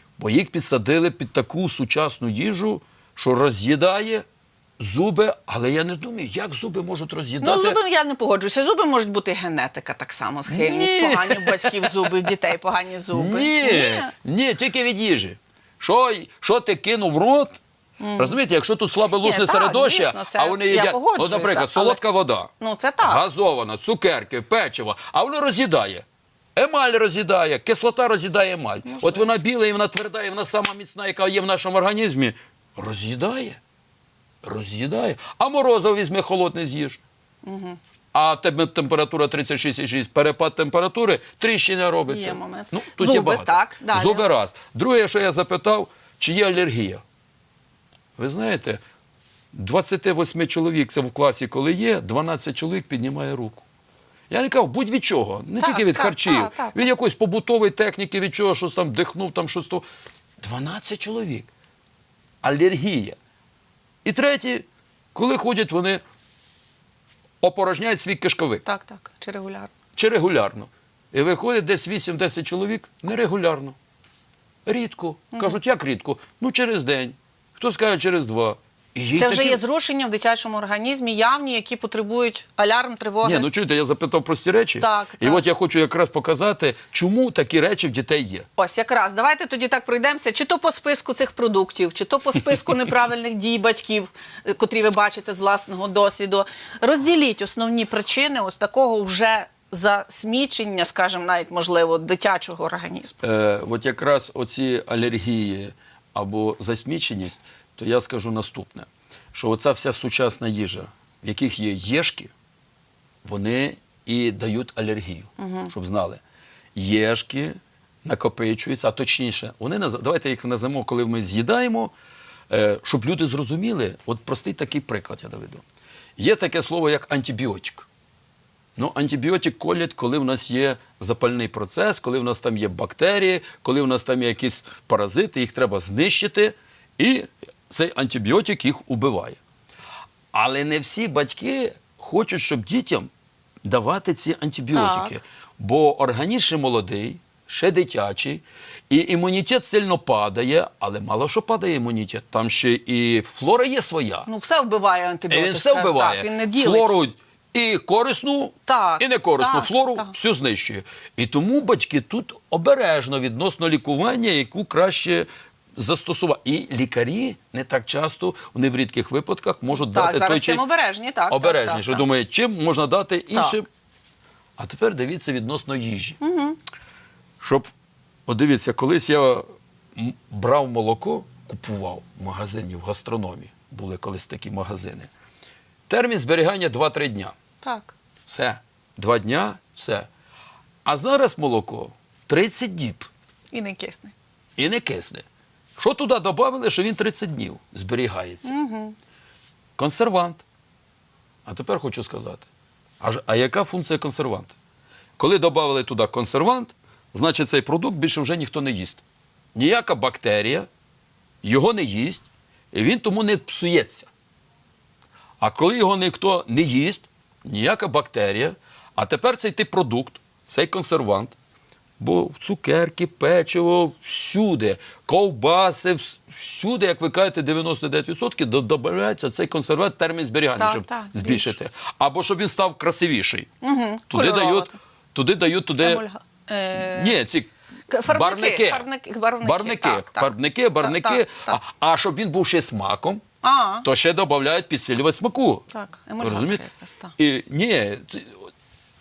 Бо їх підсадили під таку сучасну їжу, що роз'їдає зуби, але я не думаю, як зуби можуть роз'їдати. Ну, зуби я не погоджуюся. Зуби можуть бути генетика так само, схильність, Ні. погані в батьків зуби, в дітей погані зуби. Ні, ні, тільки від їжі. Що, що ти кинув в рот? Розумієте, якщо тут слабе лушне так, середовище, звісно, це а вони я їдять, погоджуюся, наприклад, але- солодка вода, Ну, це так. газована, цукерки, печиво, а воно роз'їдає. Емаль роз'їдає, кислота роз'їдає емаль. От вона біла і вона тверда, і вона сама міцна, яка є в нашому організмі. Роз'їдає. Роз'їдає. А морозиво візьми холодне з'їж. а тебе температура 36,6, перепад температури, тріщина робиться. Є момент. Ну, тут є Зуби, багато. так, далі. Зуби раз. Друге, що я запитав, чи є алергія. Ви знаєте, 28 чоловік це в класі, коли є, 12 чоловік піднімає руку. Я не кажу, будь від чого, не Так, тільки від так, харчів, так, так. від якоїсь побутової техніки, від чого, щось там дихнув, там щось то. 12 чоловік. Алергія. І третє, коли ходять, вони опорожняють свій кишковик. Так, так, чи регулярно. Чи регулярно. І виходить десь 8-10 чоловік нерегулярно. Рідко. Кажуть, як рідко? Ну, через день. Хтось каже, через два. І їй Це вже такі- є зрушення в дитячому організмі, явні, які потребують алярм, тривоги. Ні, ну чуєте, я запитав прості речі. Так, і так. от я хочу якраз показати, чому такі речі в дітей є. Ось якраз давайте тоді так пройдемося, чи то по списку цих продуктів, чи то по списку неправильних дій батьків, е, котрі ви бачите з власного досвіду. Розділіть основні причини ось такого вже засмічення, скажімо, навіть можливо, дитячого організму. Е, от якраз оці алергії або засміченість, то я скажу наступне: що оця вся сучасна їжа, в яких є єшки, вони і дають алергію, щоб знали. Єшки накопичуються, а точніше, вони наз... давайте їх назвемо, коли ми з'їдаємо, е, щоб люди зрозуміли. От простий такий приклад я доведу. Є таке слово, як антибіотик. Ну, антибіотик колять, коли в нас є запальний процес, коли в нас там є бактерії, коли в нас там є якісь паразити, їх треба знищити, і цей антибіотик їх убиває. Але не всі батьки хочуть, щоб дітям давати ці антибіотики. Так. Бо організм ще молодий, ще дитячий, і імунітет сильно падає, але мало що падає імунітет. Там ще і флора є своя. Ну, все вбиває антибіотик. він все вбиває. Так, він не ділить. Флору і корисну, Так, і некорисну. так, Флору так. всю знищує. І тому батьки тут обережно відносно лікування, яку краще застосувати. І лікарі не так часто, вони в рідких випадках можуть Так, дати зараз той чи цим обережні, так. обережніше. Так, так, так. Думає, чим можна дати іншим. А тепер дивіться відносно їжі. Угу. Щоб, от дивіться, колись я брав молоко, купував в магазині, в гастрономі. Були колись такі магазини. Термін зберігання 2-3 дня. Так. Все. Два дня, все. А зараз молоко 30 діб І не кисне. і не кисне. Що туди додали, що він 30 днів зберігається? Угу. Консервант. А тепер хочу сказати: а, а яка функція консерванта? Коли додали туди консервант, значить цей продукт більше вже ніхто не їсть. Ніяка бактерія його не їсть, і він тому не псується. А коли його ніхто не їсть, ніяка бактерія, а тепер цей тип продукт, цей консервант, бо в цукерки, печиво, всюди, ковбаси, всюди, як ви кажете, 99% до- додається цей консервант термін зберігання, Так, щоб так, збільшити. Або щоб він став красивіший. Угу. Туди дають, туди дають туди. Е... Ні, ці фарбники, барники. фарбники, барвники, барники, так, так. барвники, барвники. Так, так, А, а щоб він був ще смаком, А, то ще додають підсилювач смаку. так, емульгатори Розумієте? якраз, так. І, ні, це,